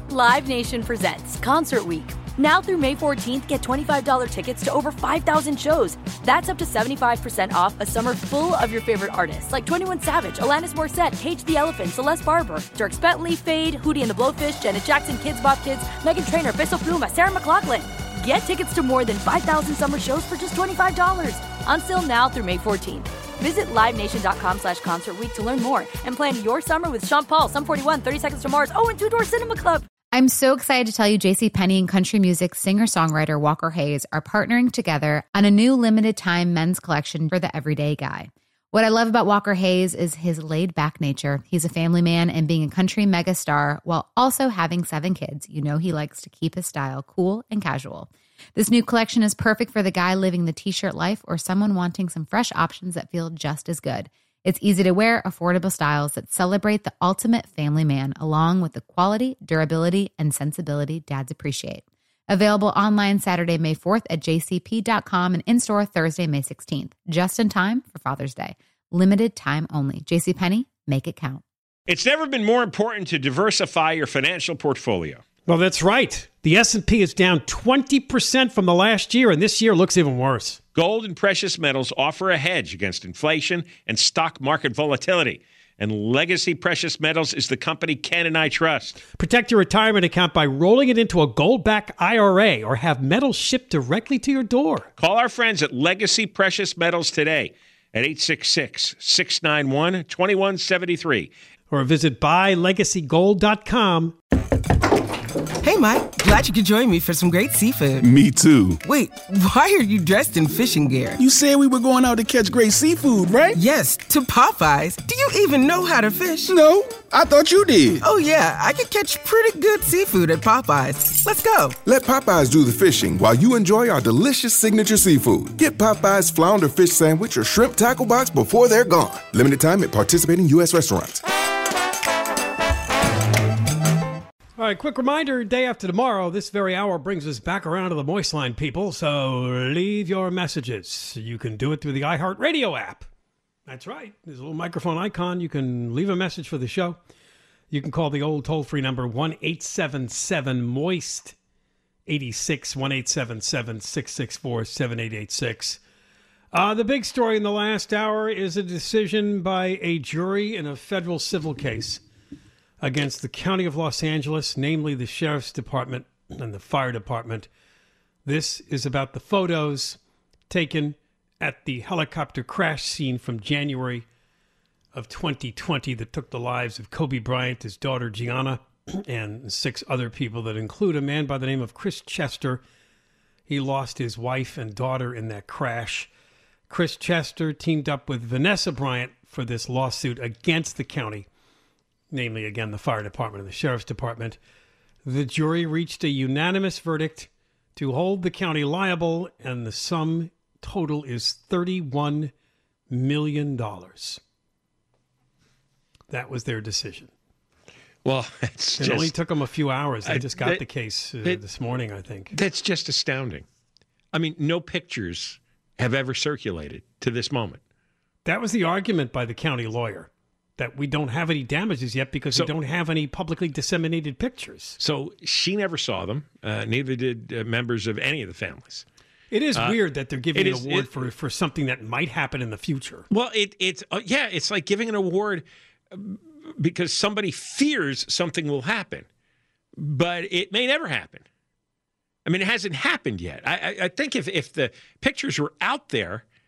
Live Nation presents Concert Week. Now through May 14th, get $25 tickets to over 5,000 shows. That's up to 75% off a summer full of your favorite artists like 21 Savage, Alanis Morissette, Cage the Elephant, Celeste Barber, Dierks Bentley, Feid, Hootie and the Blowfish, Janet Jackson, Kidz Bop Kids, Meghan Trainor, Peso Pluma, Sarah McLachlan. Get tickets to more than 5,000 summer shows for just $25. Until now through May 14th. Visit LiveNation.com slash Concert to learn more and plan your summer with Sean Paul, Sum 41, 30 Seconds to Mars, oh, and Two Door Cinema Club. I'm so excited to tell you JC Penney and country music singer-songwriter Walker Hayes are partnering together on a new limited time men's collection for the everyday guy. What I love about Walker Hayes is his laid back nature. He's a family man and being a country megastar while also having seven kids. You know, he likes to keep his style cool and casual. This new collection is perfect for the guy living the t shirt life or someone wanting some fresh options that feel just as good. It's easy to wear, affordable styles that celebrate the ultimate family man, along with the quality, durability, and sensibility dads appreciate. Available online Saturday, May 4th at jcp.com and in store Thursday, May 16th, just in time for Father's Day. Limited time only. JCPenney, make it count. It's never been more important to diversify your financial portfolio. Well, that's right. The S&P is down 20% from the last year and this year looks even worse. Gold and precious metals offer a hedge against inflation and stock market volatility. And Legacy Precious Metals is the company Ken and I trust. Protect your retirement account by rolling it into a gold back IRA or have metals shipped directly to your door. Call our friends at Legacy Precious Metals today at 866 691 2173. Or visit buylegacygold.com. Hey, Mike. Glad you could join me for some great seafood. Me too. Wait, why are you dressed in fishing gear? You said we were going out to catch great seafood, right? Yes, to Popeyes. Do you even know how to fish? No, I thought you did. Oh, yeah, I can catch pretty good seafood at Popeyes. Let's go. Let Popeyes do the fishing while you enjoy our delicious signature seafood. Get Popeyes flounder fish sandwich or shrimp tackle box before they're gone. Limited time at participating U.S. restaurants. Right, quick reminder day after tomorrow, this very hour brings us back around to the Moist Line, people. So leave your messages. You can do it through the iHeartRadio app. That's right. There's a little microphone icon. You can leave a message for the show. You can call the old toll free number 1 877 Moist 86 1 877 664 7886. Uh, the big story in the last hour is a decision by a jury in a federal civil case against the County of Los Angeles, namely the Sheriff's Department and the Fire Department. This is about the photos taken at the helicopter crash scene from January of 2020 that took the lives of Kobe Bryant, his daughter Gianna, and six other people that include a man by the name of Chris Chester. He lost his wife and daughter in that crash. Chris Chester teamed up with Vanessa Bryant for this lawsuit against the county namely, again, the fire department and the sheriff's department. The jury reached a unanimous verdict to hold the county liable, and the sum total is $31 million. That was their decision. Well, it's it just, only took them a few hours. They I- just got that- the case uh, that- this morning, I think. That's just astounding. I mean, no pictures have ever circulated to this moment. That was the argument by the county lawyer that we don't have any damages yet because So- we don't have any publicly disseminated pictures. So she never saw them. Uh, neither did uh, members of any of the families. It is Uh, weird that they're giving an is- award it- for, for something that might happen in the future. Well, it it's uh, yeah, it's like giving an award uh, because somebody fears something will happen, but it may never happen. I mean, it hasn't happened yet. I, I, I think if if the pictures were out there,